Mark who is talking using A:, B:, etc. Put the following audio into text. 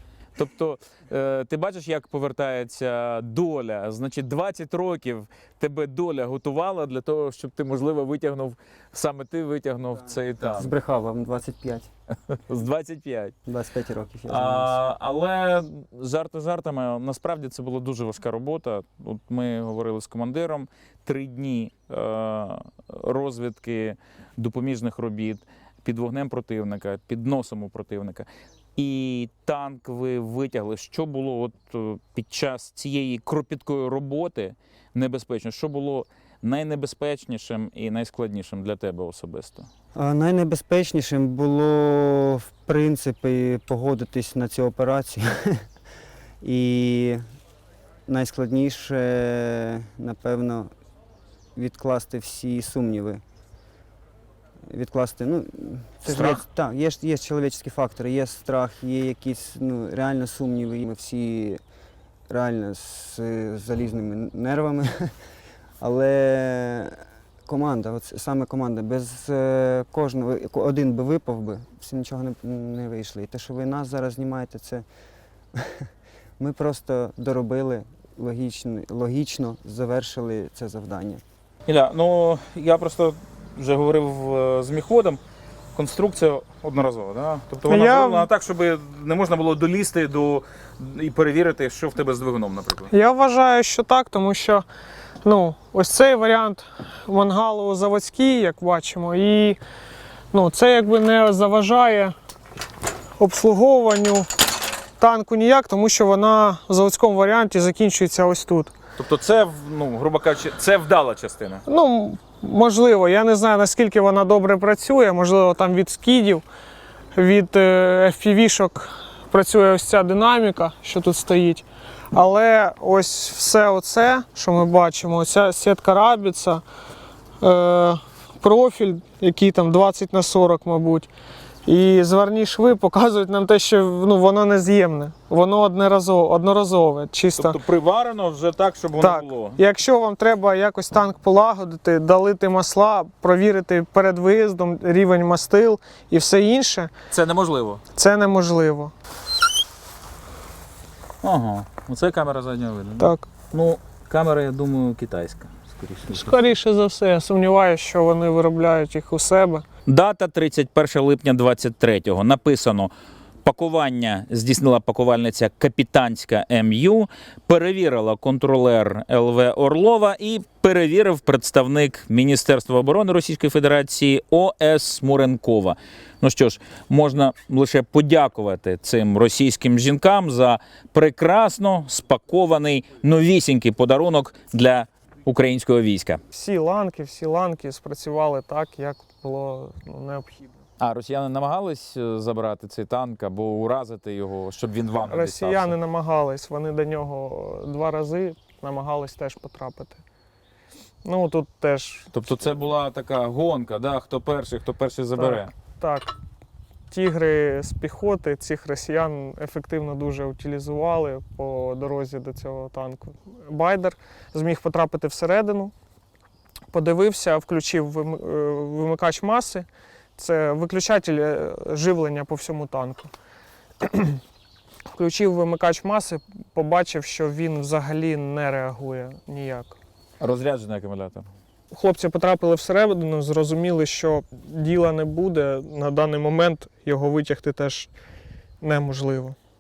A: Тобто, е, ти бачиш, як повертається доля. Значить, 20 років тебе доля готувала для того, щоб ти, можливо, витягнув саме ти витягнув цей танк.
B: Збрехав вам 25.
A: з 25.
B: 25 років я.
A: А, але жарти жартами, насправді це була дуже важка робота. От ми говорили з командиром три дні е, розвідки допоміжних робіт під вогнем противника, під носом у противника. І танк ви витягли. Що було от е, під час цієї кропіткої роботи небезпечно? Що було найнебезпечнішим і найскладнішим для тебе особисто?
B: Найнебезпечнішим було, в принципі, погодитись на цю операцію. І найскладніше, напевно, відкласти всі сумніви. Відкласти, ну, це ж так, є, є чоловічі фактори, є страх, є якісь ну, реально сумніви. Ми всі реально з залізними нервами. Але команда, от саме команда, без е, кожного, один би випав би, всі нічого не, не вийшли. І те, що ви нас зараз знімаєте, це ми просто доробили логічно, логічно завершили це завдання.
A: Ну я просто вже говорив е, з міходом. конструкція одноразова, да? Тобто
C: вона Я- зроблена
A: так, щоб не можна було долізти до і перевірити, що в тебе з двигуном, наприклад.
C: Я вважаю, що так, тому що ну, ось цей варіант мангалу заводський, як бачимо, і ну, це якби не заважає обслуговуванню танку ніяк, тому що вона в заводському варіанті закінчується ось тут.
A: Тобто, це, ну, грубо кажучи, це вдала частина.
C: Ну, можливо, я не знаю, наскільки вона добре працює, можливо, там від скідів, від е, FPV-шок працює ось ця динаміка, що тут стоїть. Але ось все оце, що ми бачимо, ця сітка рабіца, е, профіль, який там 20 на 40, мабуть. І зварні шви показують нам те, що ну, воно нез'ємне, воно одноразове, одноразове, чисто.
A: Тобто приварено вже так, щоб воно
C: Так,
A: було.
C: якщо вам треба якось танк полагодити, долити масла, провірити перед виїздом рівень мастил і все інше,
A: Це неможливо.
C: це неможливо.
A: Ага, оце камера заднього виду.
C: Так.
A: Ну, камера, я думаю, китайська. Скоріше.
C: Скоріше за все, я сумніваюся, що вони виробляють їх у себе.
A: Дата 31 липня 23-го. Написано. Пакування здійснила пакувальниця Капітанська МЮ, перевірила контролер ЛВ Орлова і перевірив представник Міністерства оборони Російської Федерації ОС Смуренкова. Ну що ж, можна лише подякувати цим російським жінкам за прекрасно спакований новісінький подарунок для українського війська.
C: Всі ланки, всі ланки спрацювали так, як було ну, необхідно.
A: А росіяни намагались е, забрати цей танк або уразити його, щоб він вам не
C: Росіяни
A: дістався?
C: намагались, вони до нього два рази намагались теж потрапити. Ну тут теж
A: Тобто це була така гонка, да? хто перший, хто перший забере.
C: Так, тігри з піхоти цих росіян ефективно дуже утилізували по дорозі до цього танку. Байдер зміг потрапити всередину, подивився, включив е, вимикач маси. Це виключатель е, живлення по всьому танку. Включив вимикач маси, побачив, що він взагалі не реагує ніяк.
A: Розряджений акумулятор.
C: Хлопці потрапили всередину, зрозуміли, що діла не буде. На даний момент його витягти теж неможливо.